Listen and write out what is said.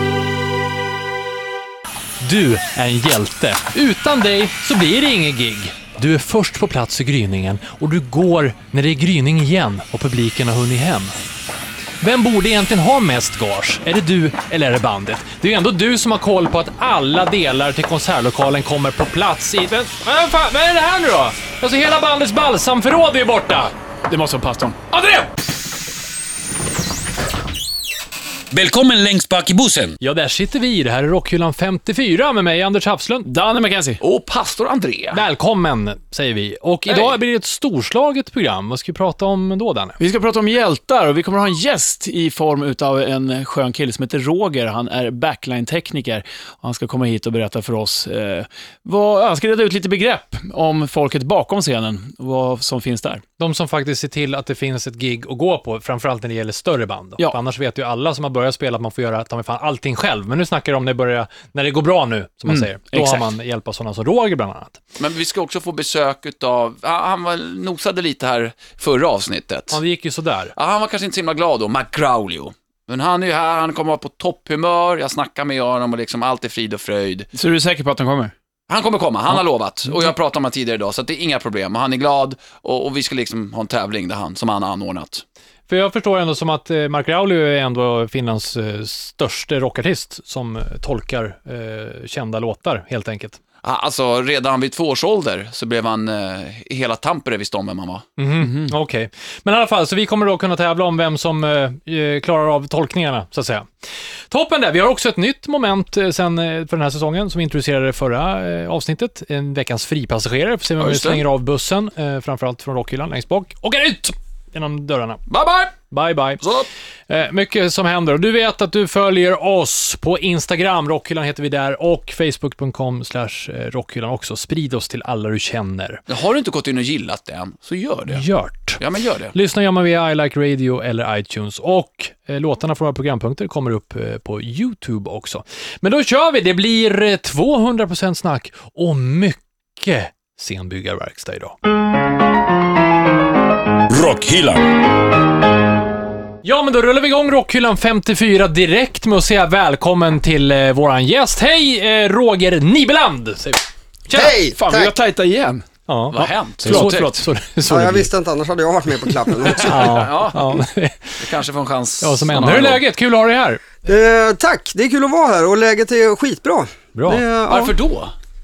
Du är en hjälte. Utan dig så blir det ingen gig. Du är först på plats i gryningen och du går när det är gryning igen och publiken har hunnit hem. Vem borde egentligen ha mest gage? Är det du eller är det bandet? Det är ju ändå du som har koll på att alla delar till konsertlokalen kommer på plats i... Men, vad, fan, vad är det här nu då? Alltså hela bandets balsamförråd är ju borta! Det måste vara pastorn. André! Välkommen längst bak i bussen. Ja, där sitter vi. Det här är Rockhyllan 54 med mig, Anders Hafslund. Danne McKenzie. Och pastor André. Välkommen, säger vi. Och idag Hej. blir det ett storslaget program. Vad ska vi prata om då, Danne? Vi ska prata om hjältar och vi kommer ha en gäst i form utav en skön kille som heter Roger. Han är backline-tekniker och han ska komma hit och berätta för oss. Eh, vad, ja, han ska reda ut lite begrepp om folket bakom scenen och vad som finns där. De som faktiskt ser till att det finns ett gig att gå på, framförallt när det gäller större band. Då. Ja. För annars vet ju alla som har börjat spela att man får göra ta mig fan allting själv. Men nu snackar de om när det, börjar, när det går bra nu, som man säger. Då Mm, exakt. har man hjälp av sådana som Roger, bland annat. Men vi ska också få besök utav, ah, han var, nosade lite här förra avsnittet. Ja, det gick ju sådär. Ja, han var kanske inte så himla glad då, McGraulio. Men han är ju här, han kommer vara på topphumör, jag snackar med honom och liksom allt är frid och fröjd. Så du är säker på att han kommer? Han kommer komma, han har lovat. Och Mm. jag pratade med honom tidigare idag, så att det är inga problem. Och han är glad och, och vi ska liksom ha en tävling där han, som han har anordnat. För jag förstår ändå som att eh, Mark Rauli är ändå Finlands eh, största rockartist som eh, tolkar eh, kända låtar, helt enkelt. Ah, Alltså redan vid två års ålder så blev han, eh, hela Tampere visste om vem han var. Mhm, Okej. Men i alla fall, så vi kommer då kunna tävla om vem som eh, eh, klarar av tolkningarna, så att säga. Toppen där! Vi har också ett nytt moment eh, sen eh, för den här säsongen, som vi introducerade i förra eh, avsnittet. En veckans fripassagerare, får se Ja, vem vi just det. slänger av bussen, eh, framförallt från rockhyllan längst bak, och är ut! Genom dörrarna. Bye bye! Bye, bye. Så. Eh, mycket som händer. Och Du vet att du följer oss på Instagram, Rockhyllan heter vi där, och Facebook.com slash eh, Rockhyllan också. Sprid oss till alla du känner. Har du inte gått in och gillat det än, så gör det. Gjort. Ja, men gör det. Lyssna gör man via I Like Radio eller iTunes och eh, låtarna från våra programpunkter kommer upp eh, på YouTube också. Men då kör vi! Det blir eh, 200% snack och mycket scenbyggarverkstad idag. Rockhyllan. Ja, men då rullar vi igång Rockhyllan 54 direkt med att säga välkommen till eh, våran gäst. Hej, eh, Roger Nibeland! säger vi. Tjena! Hej! Fan, vi tack! har tajta igen. Ja, Vad har ja. hänt? Förlåt, Otäckt. förlåt. Så, så Ja, det jag blir. visste inte, annars hade jag varit med på klappen också. Ja, ja. Kanske får en chans. ja, som någon händer. Hur är annan gång. läget? Kul att ha dig här. Eh, tack, det är kul att vara här och läget är skitbra. Bra. Det, ja. Varför då?